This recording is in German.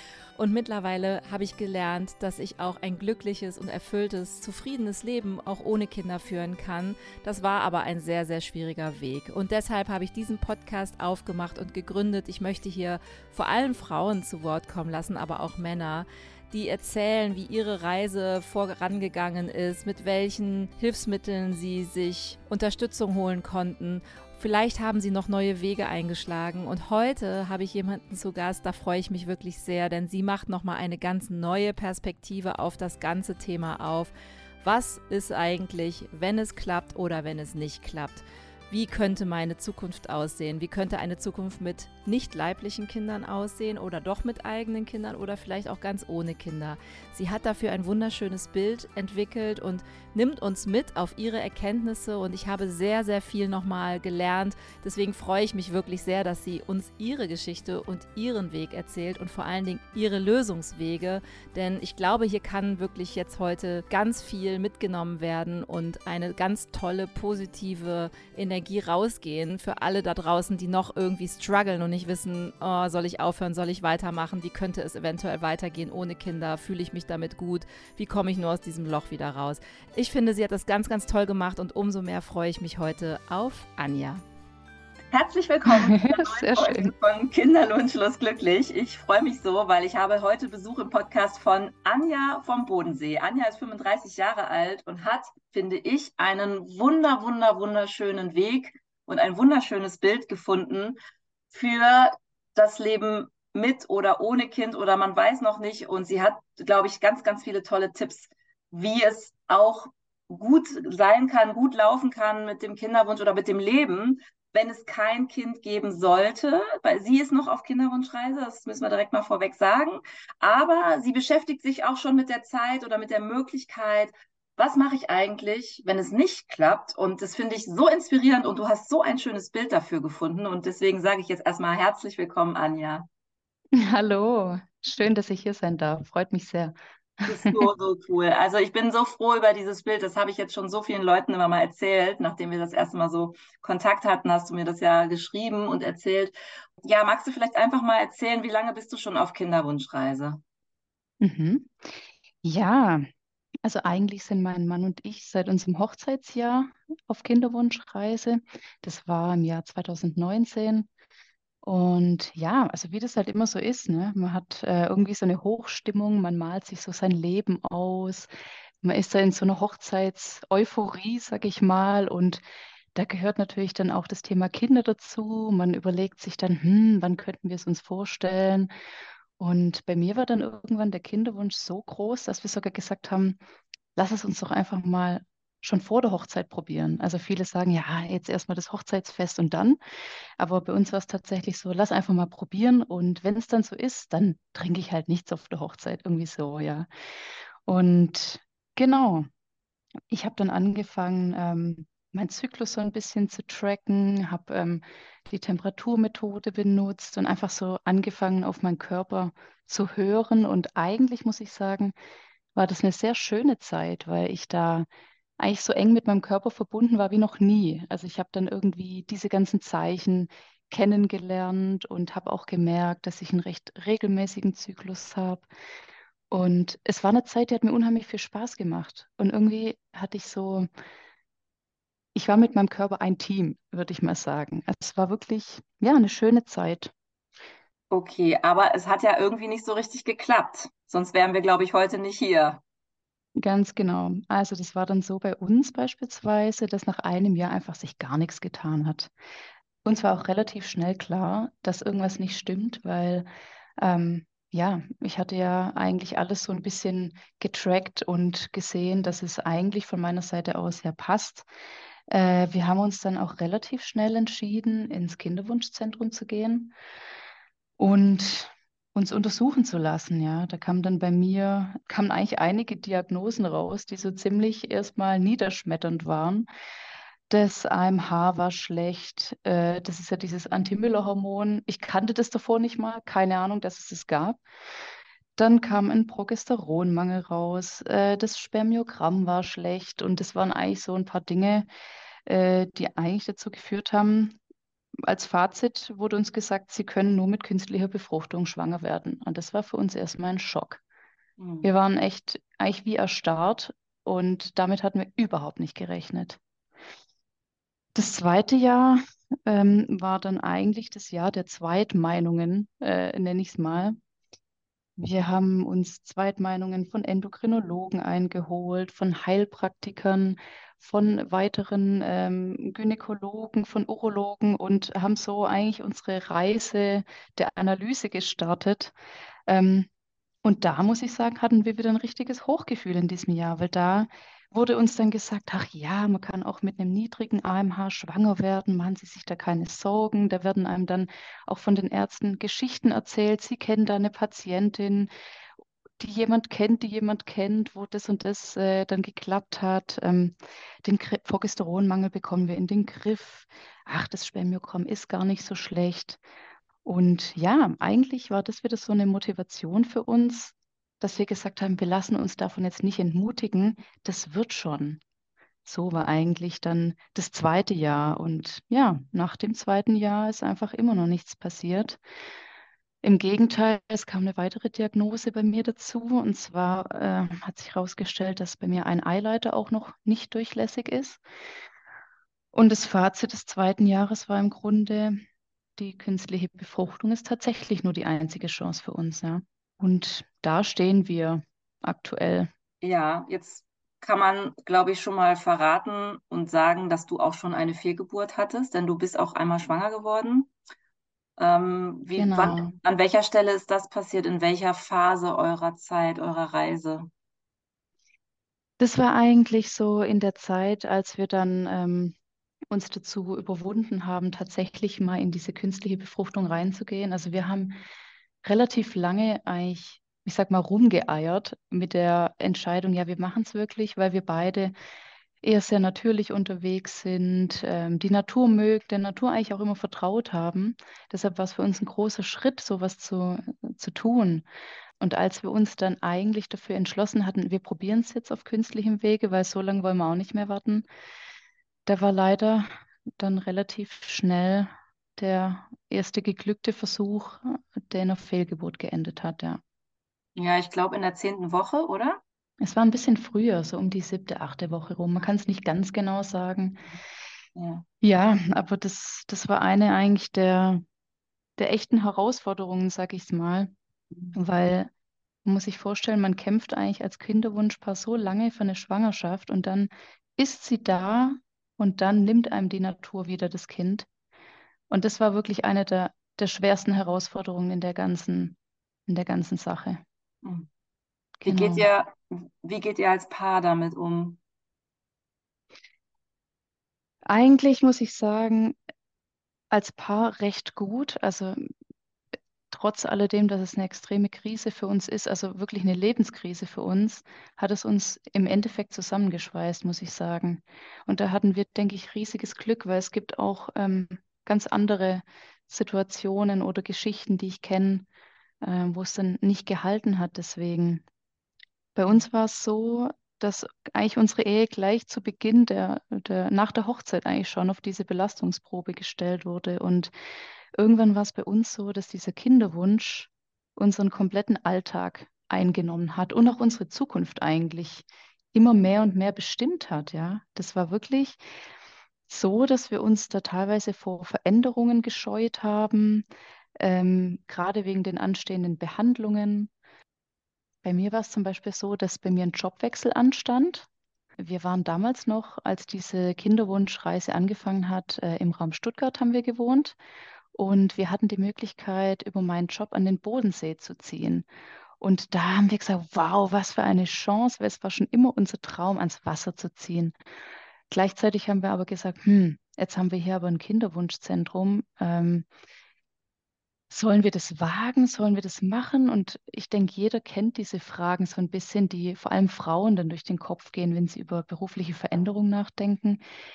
Und mittlerweile habe ich gelernt, dass ich auch ein glückliches und erfülltes, zufriedenes Leben auch ohne Kinder führen kann. Das war aber ein sehr, sehr schwieriger Weg. Und deshalb habe ich diesen Podcast aufgemacht und gegründet. Ich möchte hier vor allem Frauen zu Wort kommen lassen, aber auch Männer die erzählen, wie ihre Reise vorangegangen ist, mit welchen Hilfsmitteln sie sich Unterstützung holen konnten Vielleicht haben sie noch neue Wege eingeschlagen und heute habe ich jemanden zu Gast, da freue ich mich wirklich sehr, denn sie macht nochmal eine ganz neue Perspektive auf das ganze Thema auf. Was ist eigentlich, wenn es klappt oder wenn es nicht klappt? Wie könnte meine Zukunft aussehen? Wie könnte eine Zukunft mit nicht leiblichen Kindern aussehen oder doch mit eigenen Kindern oder vielleicht auch ganz ohne Kinder? Sie hat dafür ein wunderschönes Bild entwickelt und nimmt uns mit auf ihre Erkenntnisse und ich habe sehr, sehr viel nochmal gelernt. Deswegen freue ich mich wirklich sehr, dass sie uns ihre Geschichte und ihren Weg erzählt und vor allen Dingen ihre Lösungswege, denn ich glaube, hier kann wirklich jetzt heute ganz viel mitgenommen werden und eine ganz tolle, positive Energie rausgehen für alle da draußen, die noch irgendwie strugglen und nicht wissen, oh, soll ich aufhören, soll ich weitermachen, wie könnte es eventuell weitergehen ohne Kinder, fühle ich mich damit gut, wie komme ich nur aus diesem Loch wieder raus. Ich finde, sie hat das ganz, ganz toll gemacht und umso mehr freue ich mich heute auf Anja. Herzlich willkommen Sehr schön. von Kinderlunschlos glücklich. Ich freue mich so, weil ich habe heute Besuch im Podcast von Anja vom Bodensee. Anja ist 35 Jahre alt und hat, finde ich, einen wunder, wunder, wunderschönen Weg und ein wunderschönes Bild gefunden für das Leben mit oder ohne Kind oder man weiß noch nicht. Und sie hat, glaube ich, ganz, ganz viele tolle Tipps, wie es auch gut sein kann, gut laufen kann mit dem Kinderwunsch oder mit dem Leben, wenn es kein Kind geben sollte, weil sie ist noch auf Kinderwunschreise, das müssen wir direkt mal vorweg sagen, aber sie beschäftigt sich auch schon mit der Zeit oder mit der Möglichkeit, was mache ich eigentlich, wenn es nicht klappt? Und das finde ich so inspirierend und du hast so ein schönes Bild dafür gefunden und deswegen sage ich jetzt erstmal herzlich willkommen, Anja. Hallo, schön, dass ich hier sein darf. Freut mich sehr. Das ist so, so cool. Also ich bin so froh über dieses Bild. Das habe ich jetzt schon so vielen Leuten immer mal erzählt. Nachdem wir das erste Mal so Kontakt hatten, hast du mir das ja geschrieben und erzählt. Ja, magst du vielleicht einfach mal erzählen, wie lange bist du schon auf Kinderwunschreise? Mhm. Ja, also eigentlich sind mein Mann und ich seit unserem Hochzeitsjahr auf Kinderwunschreise. Das war im Jahr 2019. Und ja, also wie das halt immer so ist, ne? Man hat äh, irgendwie so eine Hochstimmung, man malt sich so sein Leben aus, man ist da in so einer Hochzeits-Euphorie, sag ich mal, und da gehört natürlich dann auch das Thema Kinder dazu. Man überlegt sich dann, hm, wann könnten wir es uns vorstellen? Und bei mir war dann irgendwann der Kinderwunsch so groß, dass wir sogar gesagt haben, lass es uns doch einfach mal schon vor der Hochzeit probieren. Also viele sagen, ja, jetzt erstmal das Hochzeitsfest und dann. Aber bei uns war es tatsächlich so, lass einfach mal probieren und wenn es dann so ist, dann trinke ich halt nichts auf der Hochzeit, irgendwie so, ja. Und genau, ich habe dann angefangen, ähm, meinen Zyklus so ein bisschen zu tracken, habe ähm, die Temperaturmethode benutzt und einfach so angefangen, auf meinen Körper zu hören. Und eigentlich muss ich sagen, war das eine sehr schöne Zeit, weil ich da eigentlich so eng mit meinem Körper verbunden war wie noch nie. Also ich habe dann irgendwie diese ganzen Zeichen kennengelernt und habe auch gemerkt, dass ich einen recht regelmäßigen Zyklus habe. Und es war eine Zeit, die hat mir unheimlich viel Spaß gemacht. Und irgendwie hatte ich so, ich war mit meinem Körper ein Team, würde ich mal sagen. Also es war wirklich, ja, eine schöne Zeit. Okay, aber es hat ja irgendwie nicht so richtig geklappt. Sonst wären wir, glaube ich, heute nicht hier. Ganz genau. Also das war dann so bei uns beispielsweise, dass nach einem Jahr einfach sich gar nichts getan hat. Uns war auch relativ schnell klar, dass irgendwas nicht stimmt, weil ähm, ja, ich hatte ja eigentlich alles so ein bisschen getrackt und gesehen, dass es eigentlich von meiner Seite aus ja passt. Äh, wir haben uns dann auch relativ schnell entschieden, ins Kinderwunschzentrum zu gehen. Und uns untersuchen zu lassen. Ja, da kamen dann bei mir kamen eigentlich einige Diagnosen raus, die so ziemlich erstmal niederschmetternd waren. Das AMH war schlecht. Äh, das ist ja dieses Anti-Müller-Hormon. Ich kannte das davor nicht mal, keine Ahnung, dass es es gab. Dann kam ein Progesteronmangel raus. Äh, das Spermiogramm war schlecht und das waren eigentlich so ein paar Dinge, äh, die eigentlich dazu geführt haben, als Fazit wurde uns gesagt, sie können nur mit künstlicher Befruchtung schwanger werden. Und das war für uns erstmal ein Schock. Mhm. Wir waren echt eigentlich wie erstarrt und damit hatten wir überhaupt nicht gerechnet. Das zweite Jahr ähm, war dann eigentlich das Jahr der Zweitmeinungen, äh, nenne ich es mal. Wir haben uns Zweitmeinungen von Endokrinologen eingeholt, von Heilpraktikern, von weiteren ähm, Gynäkologen, von Urologen und haben so eigentlich unsere Reise der Analyse gestartet. Ähm, und da muss ich sagen, hatten wir wieder ein richtiges Hochgefühl in diesem Jahr, weil da wurde uns dann gesagt, ach ja, man kann auch mit einem niedrigen AMH schwanger werden, machen Sie sich da keine Sorgen. Da werden einem dann auch von den Ärzten Geschichten erzählt. Sie kennen da eine Patientin, die jemand kennt, die jemand kennt, wo das und das äh, dann geklappt hat. Ähm, den Progesteronmangel bekommen wir in den Griff. Ach, das Spermiogramm ist gar nicht so schlecht. Und ja, eigentlich war das wieder so eine Motivation für uns, dass wir gesagt haben, wir lassen uns davon jetzt nicht entmutigen, das wird schon. So war eigentlich dann das zweite Jahr. Und ja, nach dem zweiten Jahr ist einfach immer noch nichts passiert. Im Gegenteil, es kam eine weitere Diagnose bei mir dazu. Und zwar äh, hat sich herausgestellt, dass bei mir ein Eileiter auch noch nicht durchlässig ist. Und das Fazit des zweiten Jahres war im Grunde, die künstliche Befruchtung ist tatsächlich nur die einzige Chance für uns. Ja. Und da stehen wir aktuell. Ja, jetzt kann man, glaube ich, schon mal verraten und sagen, dass du auch schon eine Fehlgeburt hattest, denn du bist auch einmal schwanger geworden. Ähm, wie, genau. wann, an welcher Stelle ist das passiert? In welcher Phase eurer Zeit, eurer Reise? Das war eigentlich so in der Zeit, als wir dann ähm, uns dazu überwunden haben, tatsächlich mal in diese künstliche Befruchtung reinzugehen. Also wir haben relativ lange eigentlich, ich sag mal, rumgeeiert mit der Entscheidung, ja, wir machen es wirklich, weil wir beide eher sehr natürlich unterwegs sind, ähm, die Natur mögen, der Natur eigentlich auch immer vertraut haben. Deshalb war es für uns ein großer Schritt, sowas zu, zu tun. Und als wir uns dann eigentlich dafür entschlossen hatten, wir probieren es jetzt auf künstlichem Wege, weil so lange wollen wir auch nicht mehr warten, da war leider dann relativ schnell der erste geglückte Versuch, der in einer Fehlgeburt geendet hat, ja. Ja, ich glaube in der zehnten Woche, oder? Es war ein bisschen früher, so um die siebte, achte Woche rum. Man kann es nicht ganz genau sagen. Ja, ja aber das, das war eine eigentlich der, der echten Herausforderungen, sag ich es mal. Mhm. Weil man muss sich vorstellen, man kämpft eigentlich als Kinderwunschpaar so lange für eine Schwangerschaft und dann ist sie da und dann nimmt einem die Natur wieder das Kind. Und das war wirklich eine der, der schwersten Herausforderungen in der ganzen, in der ganzen Sache. Mhm. Wie, genau. geht ihr, wie geht ihr als Paar damit um? Eigentlich muss ich sagen, als Paar recht gut. Also trotz alledem, dass es eine extreme Krise für uns ist, also wirklich eine Lebenskrise für uns, hat es uns im Endeffekt zusammengeschweißt, muss ich sagen. Und da hatten wir, denke ich, riesiges Glück, weil es gibt auch ähm, ganz andere Situationen oder Geschichten, die ich kenne, äh, wo es dann nicht gehalten hat. Deswegen, bei uns war es so, dass eigentlich unsere Ehe gleich zu Beginn der, der, nach der Hochzeit eigentlich schon auf diese Belastungsprobe gestellt wurde. Und irgendwann war es bei uns so, dass dieser Kinderwunsch unseren kompletten Alltag eingenommen hat und auch unsere Zukunft eigentlich immer mehr und mehr bestimmt hat. Ja, das war wirklich so, dass wir uns da teilweise vor Veränderungen gescheut haben, ähm, gerade wegen den anstehenden Behandlungen. Bei mir war es zum Beispiel so, dass bei mir ein Jobwechsel anstand. Wir waren damals noch, als diese Kinderwunschreise angefangen hat, äh, im Raum Stuttgart haben wir gewohnt und wir hatten die Möglichkeit, über meinen Job an den Bodensee zu ziehen. Und da haben wir gesagt, wow, was für eine Chance, weil es war schon immer unser Traum, ans Wasser zu ziehen. Gleichzeitig haben wir aber gesagt, hm, jetzt haben wir hier aber ein Kinderwunschzentrum. Ähm, sollen wir das wagen? Sollen wir das machen? Und ich denke, jeder kennt diese Fragen so ein bisschen, die vor allem Frauen dann durch den Kopf gehen, wenn sie über berufliche Veränderungen nachdenken.